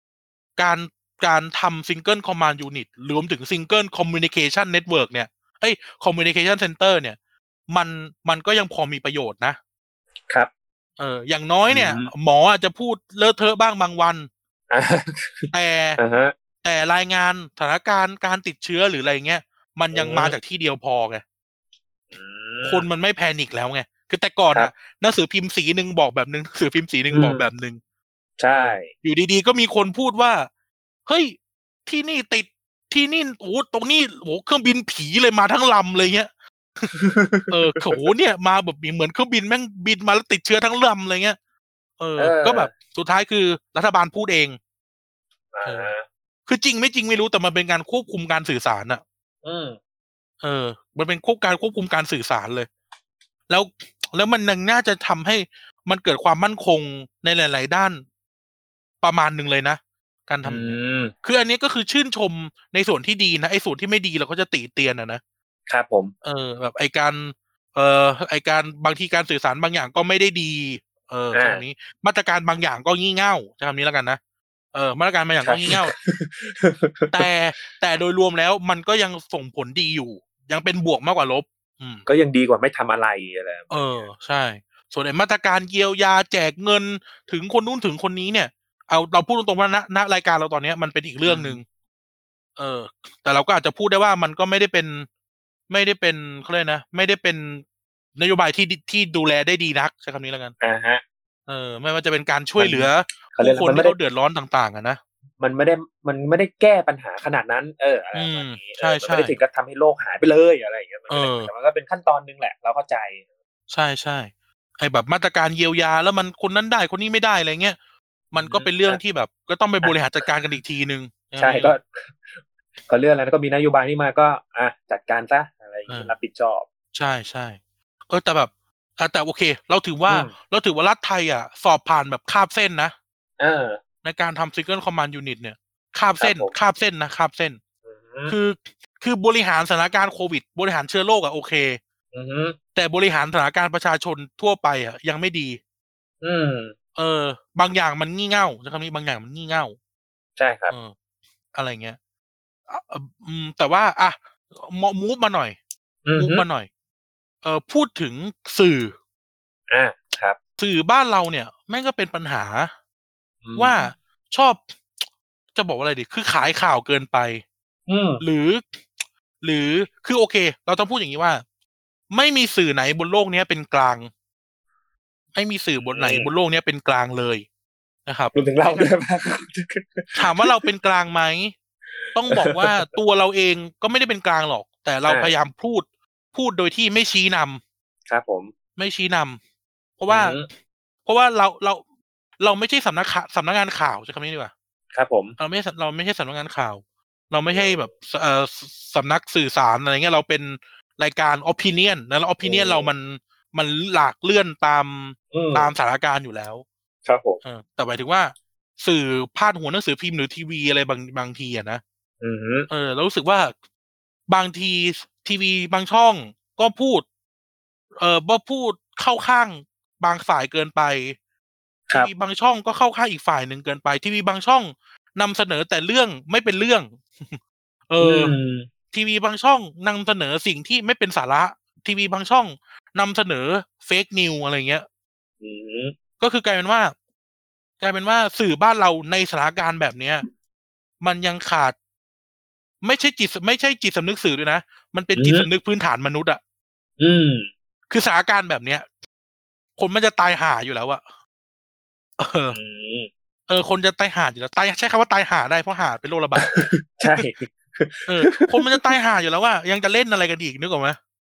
การการทำซิงเกิลคอมมานด์ยูนิตรวมถึงซิงเกิลคอมมิวนิเคชันเน็ตเวิร์กเนี่ย เอ้ยคอมมิวนิเคชันเซ็นเตอร์เนี่ย มันมันก็ยังพอมีประโยชน์นะ ครับ เออ อย่างน้อยเนี่ย อืม หมออาจจะพูดเลอะเทอะบ้างบางวัน อ่า แต่ อ่าฮะ แต่รายงานสถานการณ์การติดเชื้อหรืออะไรเงี้ยมันยัง อืม มาจากที่เดียวพอไง อืม คนมันไม่แพนิคแล้วไงคือแต่ก่อน ครั อะ บ หนังสือพิมพ์สีหนึ่งบอกแบบหนึ่งหนังสือพิมพ์สีหนึ่ง อืม บอกแบบหนึ่ง ใช่ อยู่ดีๆ ก็มีคนพูดว่า เฮ้ย ที่นี่ติดที่นี่โอ้โหตรงนี้โอ้โหเครื่องบินผีเลยมาทั้งลำเลยเงี้ยเออโอ้โหเนี่ยมาแบบเหมือนเครื่องบินแม่งบินมาแล้วติดเชื้อทั้งลำเลยเงี้ยเออ เออ ก็แบบสุดท้ายคือรัฐบาลพูดเอง อ่าฮะ คือจริงไม่จริงไม่รู้แต่มันเป็นการควบคุมการสื่อสารอะ อืม เออ มันเป็นควบการควบคุมการสื่อสารเลย แล้ว แล้วมันยังน่าจะทำให้มันเกิดความมั่นคงในหลาย ๆ ด้าน ประมาณหนึ่งเลยนะ การทำ อื อย่างเงี้ย ม คืออันนี้ก็คือชื่นชมในส่วนที่ดีนะ ไอ้ส่วนที่ไม่ดีเราก็จะติเตียนอะนะ ครับผม เออ แบบไอ้การ เออไอ้การบางทีการสื่อสารบางอย่างก็ไม่ได้ดี เออ อ่า ใช้คำนี้ มาตรการบางอย่างก็งี่เง่าใช้คำนี้แล้วกันนะ เออ มาตรการบางอย่าง ครั ก็ บ งี่เง่า แต่แต่โดยรวมแล้วมันก็ยังส่งผลดีอยู่ ยังเป็นบวกมากกว่าลบ อืม ก็ยังดีกว่าไม่ทำอะไรอะไร เออ ใช่ ส่วนไอ้มาตรการเยียวยาแจกเงินถึงคนนู้นถึงคนนี้เนี่ย เอาเราพูดตรงๆว่าณณรายการเราตอนเนี้ยมันเป็นอีกเรื่องหนึ่งเออ แต่เราก็อาจจะพูดได้ว่ามันก็ไม่ได้เป็น ไม่ได้เป็นเขาเรียกนะไม่ได้เป็นนโยบายที่ดีที่ดูแลได้ดีนักใช้คำนี้แล้วกัน อ่าฮะ เออ ไม่ว่าจะเป็นการช่วยเหลือ เขาเรียก ผู้คน มันไม่ ที่ ได้ เขาเดือดร้อนต่าง ๆอะนะ มันไม่ได้มันไม่ได้แก้ปัญหาขนาดนั้น เอออะไร อื ประ ม มาณนี้ ใช่ เออ ใช่ มันไม่ได้ถึงกับทำให้โลกหายไปเลยอะไรอย่างเงี้ยมันไม่ได้ เออ แต่มันก็เป็นขั้นตอนหนึงแหละ เราเข้าใจ ใช่ใช่ไอ้แบบมาตรการเยียวยาแล้วมันคนนั้นได้คนนี้ไม่ได้อะไรเงี้ยมันก็เป็นเรื่องที่แบบ ก็ต้องไปบริหารจัดการกันอีกทีนึง ใช่ก็ ก็เรื่องอะไรแล้วก็มีนโยบายนี่มาก็ อ่ะจัดการซะอะไรอย่างเงี้ เอย อ รับผิดชอบ ใช่ใช่เออแต่แบบอ่ะแต่โอเค เราถือว่า อืม เราถือว่ารัฐไทยอ่ะ สอบผ่านแบบคาบเส้นนะ เออ ในการทำซิงเกิลคอมมานด์ยูนิตเนี่ยคาบเส้น ครับผม คาบเส้นนะคาบเส้น อืม คือคือบริหารสถานการณ์โควิด บริหารเชื้อโรคอะโอเค อืม แต่บริหารสถานการณ์ประชาชนทั่วไปอะยังไม่ดี อืม เออ บางอย่างมันงี่เง่าใช้คำนี้บางอย่างมันงี่เง่า ใช่ครับ เออ อะไรเงี้ยอ่ะเอ่ออืมแต่ว่าอ่ะมูฟมาหน่อย อืม มูฟมาหน่อย เออพูดถึงสื่อ อ่ะครับ สื่อบ้านเราเนี่ยแม่งก็เป็นปัญหา อืม ว่าชอบ จะบอกว่าอะไรดี คือขายข่าวเกินไป อืม หรือ หรือคือโอเค เราต้องพูดอย่างนี้ว่า ไม่มีสื่อไหนบนโลกเนี้ยเป็นกลาง ไม่มีสื่อบนไหนบนโลกเนี้ยเป็นกลางเลย นะครับ รวมถึงเราด้วย ป่ะ ถามว่าเราเป็นกลางไหม ต้องบอกว่าตัวเราเองก็ไม่ได้เป็นกลางหรอก แต่เราพยายามพูด พูดโดยที่ไม่ชี้นำ ครับผม ไม่ชี้นำเพราะว่า อืม เพราะว่าเราเราเราไม่ใช่สำนักข่าวสำนักงานข่าวใช้คำนี้ดีกว่า ครับผม เราไม่ใช่เราไม่ใช่สำนักงานข่าว เราไม่ใช่แบบสเอ่อสสำนักสื่อสารอะไรเงี้ยเราเป็นรายการ opinion นะแล้ว opinion อืม เรามันมันหลากเลื่อนตาม อืม ตามสถานการณ์อยู่แล้ว ครับผม เออ แต่หมายถึงว่า สื่อพาดหัวหนังสือพิมพ์หรือทีวีอะไรบางบางทีอะนะ อืม เออเรารู้สึกว่าบางทีทีวีบางช่องก็พูด เออว่าพูดเข้าข้างบางฝ่ายเกินไป ค ที รับ วีบางช่องก็เข้าข้างอีกฝ่ายหนึ่งเกินไป ทีวีบางช่องนำเสนอแต่เรื่องไม่เป็นเรื่อง เอออ ม ทีวีบางช่องนำเสนอสิ่งที่ไม่เป็นสาระ ทีวีบางช่องนำเสนอเฟกนิวอะไรเงี้ย อืม ก็คือกลายเป็นว่า กลายเป็นว่าสื่อบ้านเราในสถานการณ์แบบเนี้ย มันยังขาด ไม่ใช่จิต ไม่ใช่จิตสำนึกสื่อด้วยนะ มันเป็นจิตสำนึกพื้นฐานมนุษย์อะ อืม คือสถานการณ์แบบเนี้ย คนมันจะตายห่าอยู่แล้ว อะเออ อืม เออคนจะตายห่าอยู่แล้วตายใช้คำว่าตายห่าได้เพราะห่าเป็นโรคระบาด ใช่ เออ คนมันจะตายห่าอยู่แล้วว่า ยังจะเล่นอะไรกันอีกนึกออกไหม